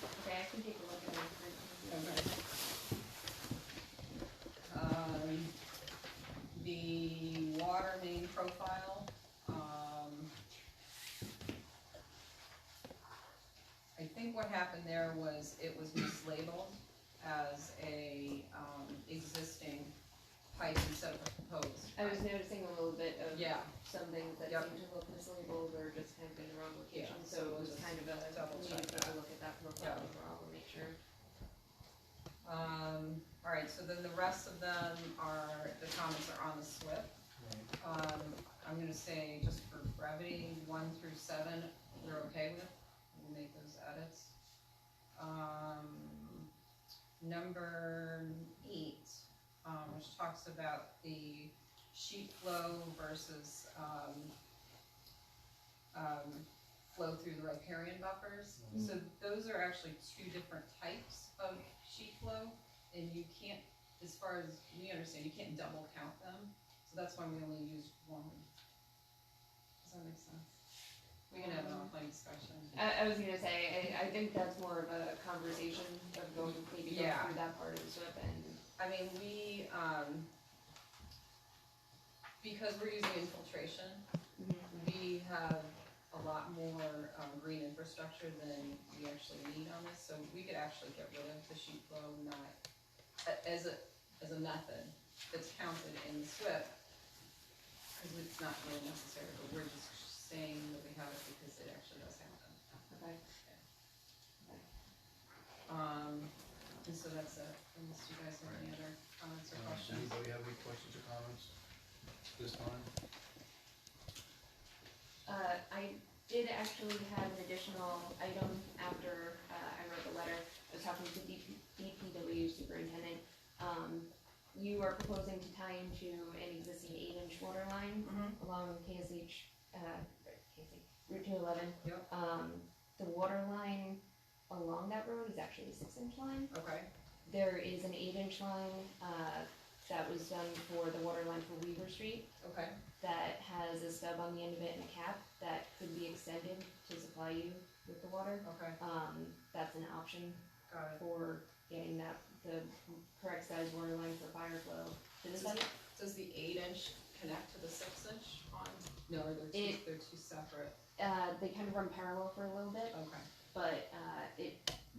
Okay, I can take a look at it. Um, the water main profile, um. I think what happened there was it was mislabeled as a, um, existing pipe instead of a proposed. I was noticing a little bit of Yeah, some things that Yep. seemed to look mislabeled or just kind of in the wrong location, Yeah, so so it we'll was just kind of a, double we check need to take that. a look at that profile Yeah. overall and make sure. um, alright, so then the rest of them are, the comments are on the SWIP. Um, I'm gonna say, just for brevity, one through seven, we're okay with, we'll make those edits. Um, number eight, um, which talks about the sheet flow versus, um, um, flow through the riparian buffers. So those are actually two different types of sheet flow, and you can't, as far as we understand, you can't double count them. So that's why we only use one. Does that make sense? We can have an offline discussion. Um, I, I was gonna say, I, I think that's more of a conversation of going, maybe going Yeah. through that part of the SWIP and, I mean, we, um, because we're using infiltration, we have a lot more, um, green infrastructure than we actually need on this, so we could actually get rid of the sheet flow, not, a- as a, as a method that's counted in the SWIP. Cause it's not really necessary, but we're just saying that we have it because it actually does happen. okay. Um, and so that's it, unless you guys have any other comments Uh, or questions. Anybody have any questions or comments this time? Uh, I did actually have an additional item after, uh, I wrote the letter, I was talking to DP, DPW superintendent. Um, you are proposing to tie into an existing eight-inch water line Mhm. along KSH, uh, KSH, Route two eleven. Yep. Um, the water line along that road is actually a six-inch line. Okay, There is an eight-inch line, uh, that was done for the water line for Weaver Street okay, that has a stub on the end of it and a cap that could be extended to supply you with the water. okay, Um, that's an option got it. for getting that, the correct size water line for fire flow to the site. Does the eight inch connect to the six inch on, no, or they're two, It- they're two separate, Uh, they kind of run parallel for a little bit, okay, but, uh, it